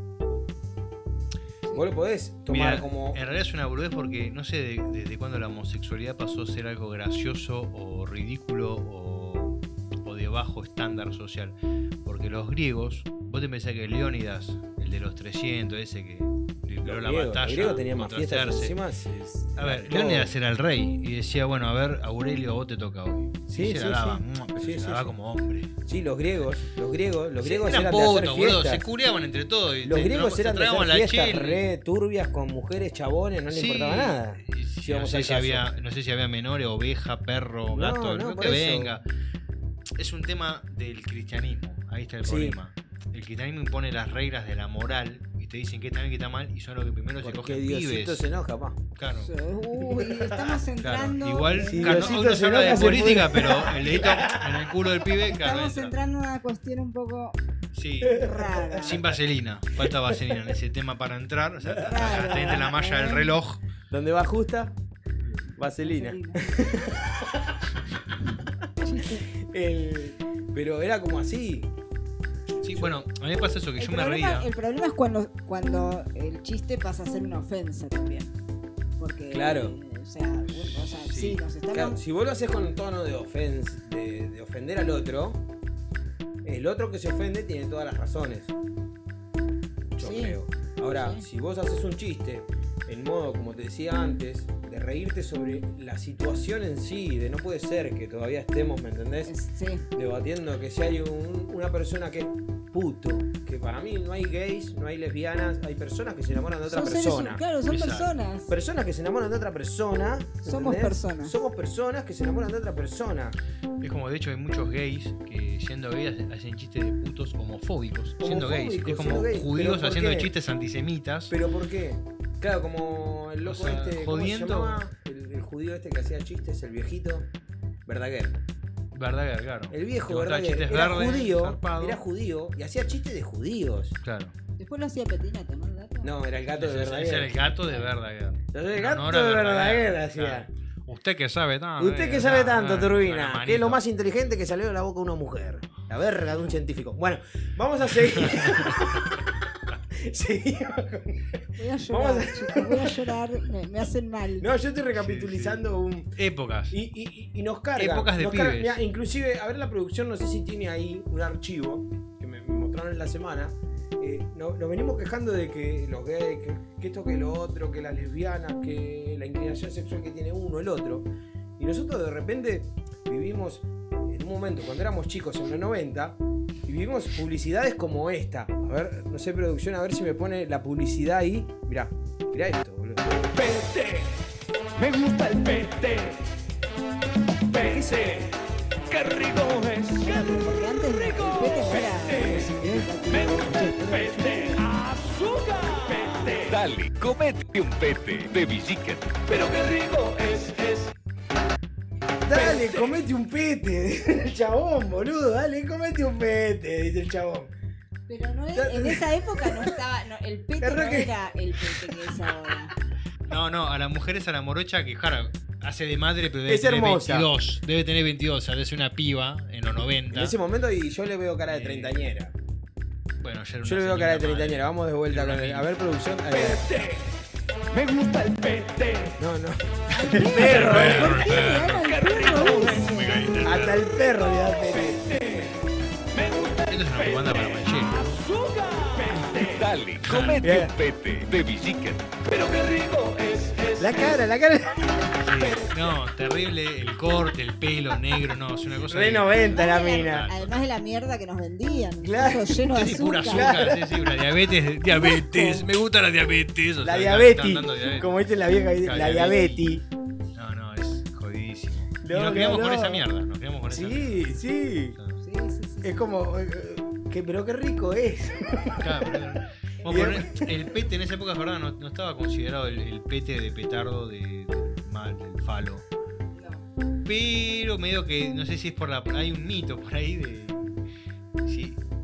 Vos lo podés tomar Mira, como. En realidad es una boludez porque no sé de- desde cuándo la homosexualidad pasó a ser algo gracioso o ridículo o, o de bajo estándar social. Porque los griegos, vos te pensás que Leónidas, el de los 300, ese que libró Los la griegos, batalla. los griegos tenían más contra fiestas Cerce. encima. es- A ver, todo. Leónidas era el rey y decía, bueno, a ver, Aurelio, a vos te toca hoy. Sí, Y se sí, la daba, sí. mm, pero Sí, se sí, la daba sí. como hombre. Sí, los griegos, los griegos, los griegos eran eran, de hacer putos, boludo, fiestas. se curiaban entre todos. y Los te- griegos se eran de tragaban la hacer fiestas chela. re turbias con mujeres, chabones, no le Sí, importaba nada. y si- no, vamos al sé si caso. había, no sé si había menores, oveja, perro, No, gato, no, lo por que eso. venga. Es un tema del cristianismo. Ahí está el Sí. problema. El cristianismo impone las reglas de la moral y te dicen que está bien, que está mal, y son los que primero se Porque cogen Diosito pibes. se enoja, pa. Claro. Uy, estamos Claro, entrando. igual Sí, claro, Diosito uno se se habla de enoja, se política, puede. pero el dedito en el culo del pibe, claro, Estamos entra. entrando en una cuestión un poco Sí. rara. Sin vaselina, falta vaselina en ese tema para entrar. O sea, te- Claro. te meten la malla del reloj. ¿Dónde va justa? Vaselina. El- Pero era como así. Sí, bueno, a mí me pasa eso que El yo me problema, reía. el problema es cuando, cuando el chiste pasa a ser una ofensa también. Porque, Claro. eh, o sea, bueno, o sea, sí, Sí. nos estamos. Claro, si vos lo haces con un tono de, ofens- de, de ofender al otro, el otro que se ofende tiene todas las razones. Yo Sí. creo. Ahora, Sí. si vos haces un chiste en modo, como te decía antes, de reírte sobre la situación en sí, de no puede ser que todavía estemos, ¿me entendés? es- sí, debatiendo que si hay un- una persona que es puto, que para mí no hay gays, no hay lesbianas, hay personas que se enamoran de otra son seres persona. humanos, claro, son Exacto. personas. Personas que se enamoran de otra persona. Somos ¿entendés? personas. Somos personas que se enamoran de otra persona. Es como de hecho hay muchos gays que siendo gays hacen chistes de putos homofóbicos, siendo gays. Homofóbicos, Es como siendo gays, pero judíos ¿por haciendo qué? chistes antisemitas. ¿Pero por qué? Claro, como el loco O sea, este. ¿cómo se jodiendo. llamaba? El, el judío este que hacía chistes, el viejito. Verdaguer. Verdad que, claro. El Te viejo contaba Verdaguer. chistes Era verdes, judío. zarpado. Era judío. Y hacía chistes de judíos. Claro. Después lo hacía Petinato, ¿no? El gato. No, era el gato de Ese- ese Verdaguer. era el gato de Verdaguer. Entonces, el En gato honor a de Verdaguer Verdaguer, hacía. claro. Ah, Usted que sabe tanto. eh, Usted que sabe tanto, Turbina, que es lo más inteligente que salió de la boca de una mujer. La verga de un científico. Bueno, vamos a seguir. Seguimos con- Voy a llorar, Vamos chicos, voy a llorar, me, me hacen mal. No, yo estoy recapitulando un. Épocas. Y, y- y- y nos carga. Épocas de nos carga. pibes. Mirá, inclusive, a ver la producción, no sé si tiene ahí un archivo que me, me mostraron en la semana. Eh, no- nos venimos quejando de que los gays, que, que esto, que lo otro, que las lesbianas, que la inclinación sexual que tiene uno, el otro. Y nosotros de repente vivimos en un momento, cuando éramos chicos en los 90, y vivimos publicidades como esta. A ver, no sé, producción, a ver si me pone la publicidad ahí. Mirá, mirá esto, boludo. Pete, me gusta el pete. Pete, qué rico es. Porque antes el pete no era. Me gusta el pete. Azúcar. Pete. Dale, comete un pete de Chicken. Pero qué rico es, es. Dale, comete un pete, dice el chabón, boludo. Dale, comete un pete, dice el chabón. Pero no es- en esa época no estaba. no, el pete Es no re que- era el pete que es ahora. No, no, a la mujer es a la morocha que jara, hace de madre, pero debe Es tener hermosa. 22. Debe tener 22, o sea, debe ser una piba en los 90. En ese momento y yo le veo cara de Eh, treintañera. Bueno, ya era Yo una le veo cara señora madre. de treintañera. Vamos de vuelta Era con una el. A mil. ver, producción. a ver. Pete, me gusta el pete. No, no. ¿Por qué le dan al perro eso? Hasta el perro le da pete. Me gusta el Esto es una propaganda para Manchego. azúcar. Pete, Dale, comete Bien. un pete de Chicken. pero qué rico es, es. La cara, la cara. Sí. No, terrible el corte, el pelo negro, no, es una cosa. Re de- 90 la Además de la- mina. Además de la mierda que nos vendían. Claro. Claro. Lleno de Sí, sí, pura azúcar. azúcar, sí, sí, una diabetes, diabetes, me gusta la diabetes. o La sea, diabetes. están dando diabetes. Como dice la vieja, la La diabetes. No, no, es jodidísimo. y No, nos no, criamos con no. esa mierda, nos criamos con esa mierda. Sí, sí. O Sí, sí, sí. Es como. eh, eh, que, pero qué rico es. sea, claro, pero- Vamos a poner- el pete en esa época, es verdad, no, no estaba considerado el, el pete de petardo de, del mal, del falo. Pero medio que, no sé si es por la. Hay un mito por ahí de. Sí.